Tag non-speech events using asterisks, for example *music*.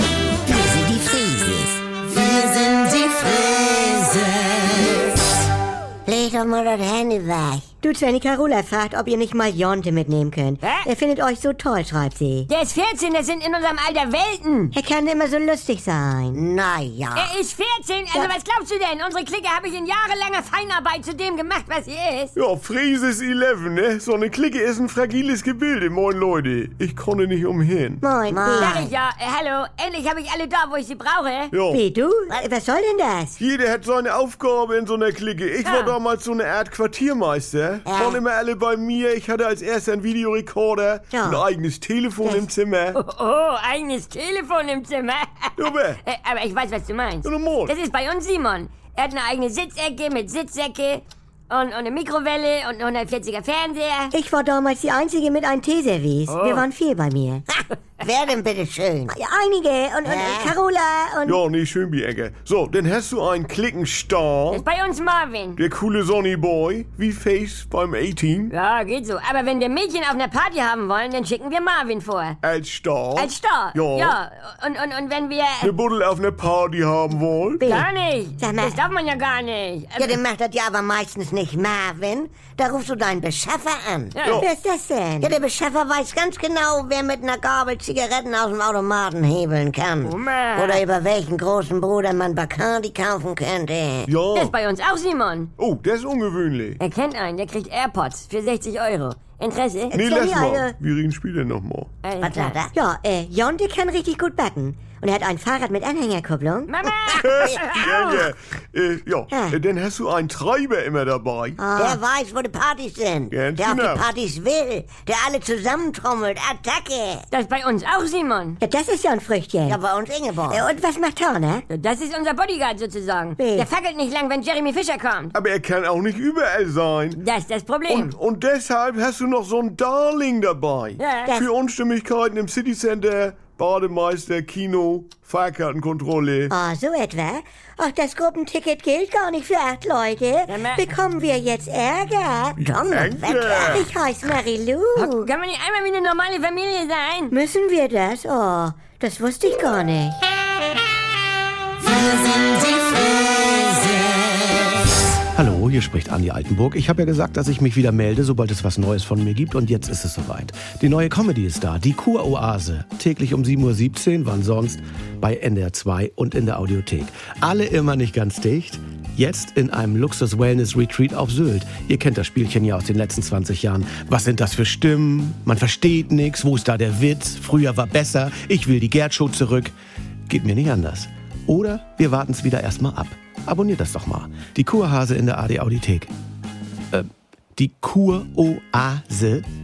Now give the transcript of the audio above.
wir sind die Frieses. wir sind die Frises. Leg doch mal das Handy weg. Du, Svenny, Carola fragt, ob ihr nicht mal Jonte mitnehmen könnt. Hä? Er findet euch so toll, schreibt sie. Der ist 14, das sind in unserem Alter Welten! Er kann immer so lustig sein. Naja, Er ist 14, also was glaubst du denn? Unsere Clique habe ich in jahrelanger Feinarbeit zu dem gemacht, was sie ist. Ja, Frieses 11, ne? So eine Clique ist ein fragiles Gebilde. Moin, Leute. Ich konnte nicht umhin. Moin, Sag ich ja, äh, hallo, endlich habe ich alle da, wo ich sie brauche. Oh. Ja. Wie, du? Was soll denn das? Jeder hat seine Aufgabe in so einer Clique. Ich Ja. war damals so eine Art Quartiermeister. Waren immer alle bei mir. Ich hatte als erster einen Videorekorder, Ja. ein eigenes Telefon im Zimmer. Oh, eigenes Telefon im Zimmer. *laughs* Junge. Äh, Aber ich weiß, was du meinst. Ja, nun Mond. Das ist bei uns Simon. Er hat eine eigene Sitzecke mit Sitzsäcke und, und eine Mikrowelle und einen 140er Fernseher. Ich war damals die Einzige mit einem Teeservice. Wir waren viel bei mir. Oh. wer denn bitte schön? Ja, Einige und, und Hä? Carola und... Ja, nee, schön, Bierecke. So, dann hast du einen Das Klickenstar. ist bei uns Marvin. Der coole Sonny Boy, wie Face beim A-Team, Ja, geht so. Aber wenn wir Mädchen auf einer Party haben wollen, dann schicken wir Marvin vor. als Star. Als Star. Ja. ja. Und, und, und wenn wir... Eine Buddel auf einer Party haben wollen. Gar nicht. Sag mal. Das darf man ja gar nicht. Ja, der macht das ja aber meistens nicht Marvin. Da rufst du deinen Beschaffer an. Ja. Wer ist das denn? Ja, der Beschaffer weiß ganz genau, wer mit einer Gabel Zigaretten aus dem Automaten hebeln kann. Mann. Oder über welchen großen Bruder man Bacardi kaufen könnte. Das Ja. Ähm, ist bei uns auch Simon. Oh, das ist ungewöhnlich. Er kennt einen, der kriegt Airpods für 60 Euro. Interesse? Nee, Sonny, lass mal. Alter. Wir reden später nochmal. Alles Was war klar. das? Ja, äh, Jonte kann richtig gut backen. Und er hat ein Fahrrad mit Anhängerkupplung. Mama! Ja, ja. Äh, ja. Äh, dann hast du einen Treiber immer dabei. Ah. Der weiß, wo die Partys sind. Ganz der auf genau. die Partys will. Der alle zusammentrommelt. Attacke. Das ist bei uns auch Simon. Ja, das ist ja ein Früchtchen. Ja, bei uns Ingeborg. Äh, Und was macht Horner? Das ist unser Bodyguard sozusagen. Wer? Der fackelt nicht lang, wenn Jeremy Fischer kommt. Aber er kann auch nicht überall sein. Das ist das Problem. Und, und deshalb hast du noch so ein Darling dabei. Ja. Das- Für Unstimmigkeiten im City Center, Bademeister, Kino, Fahrkartenkontrolle. Ah, so etwa? Ach, das Gruppenticket gilt gar nicht für acht Leute. ma- Bekommen wir jetzt Ärger? Danke. Ich heiße Mary Lou. Kann man nicht einmal wie eine normale Familie sein? Müssen wir das? Oh, das wusste ich gar nicht. Hallo, hier spricht Andi Altenburg. Ich habe ja gesagt, dass ich mich wieder melde, sobald es was Neues von mir gibt. Und jetzt ist es soweit. Die neue Comedy ist da, die Kuroase. Täglich um 7.17 Uhr, wann sonst? Bei NDR 2 und in der Audiothek. Alle immer nicht ganz dicht. Jetzt in einem Luxus-Wellness-Retreat auf Sylt. Ihr kennt das Spielchen ja aus den letzten 20 Jahren. Was sind das für Stimmen? Man versteht nichts. Wo ist da der Witz? Früher war besser. Ich will die Gerd-Show zurück. Geht mir nicht anders. Oder wir warten es wieder erstmal ab. Abonniert das doch mal. Die Kurhase in der AD Audiothek. Äh, die Kuroase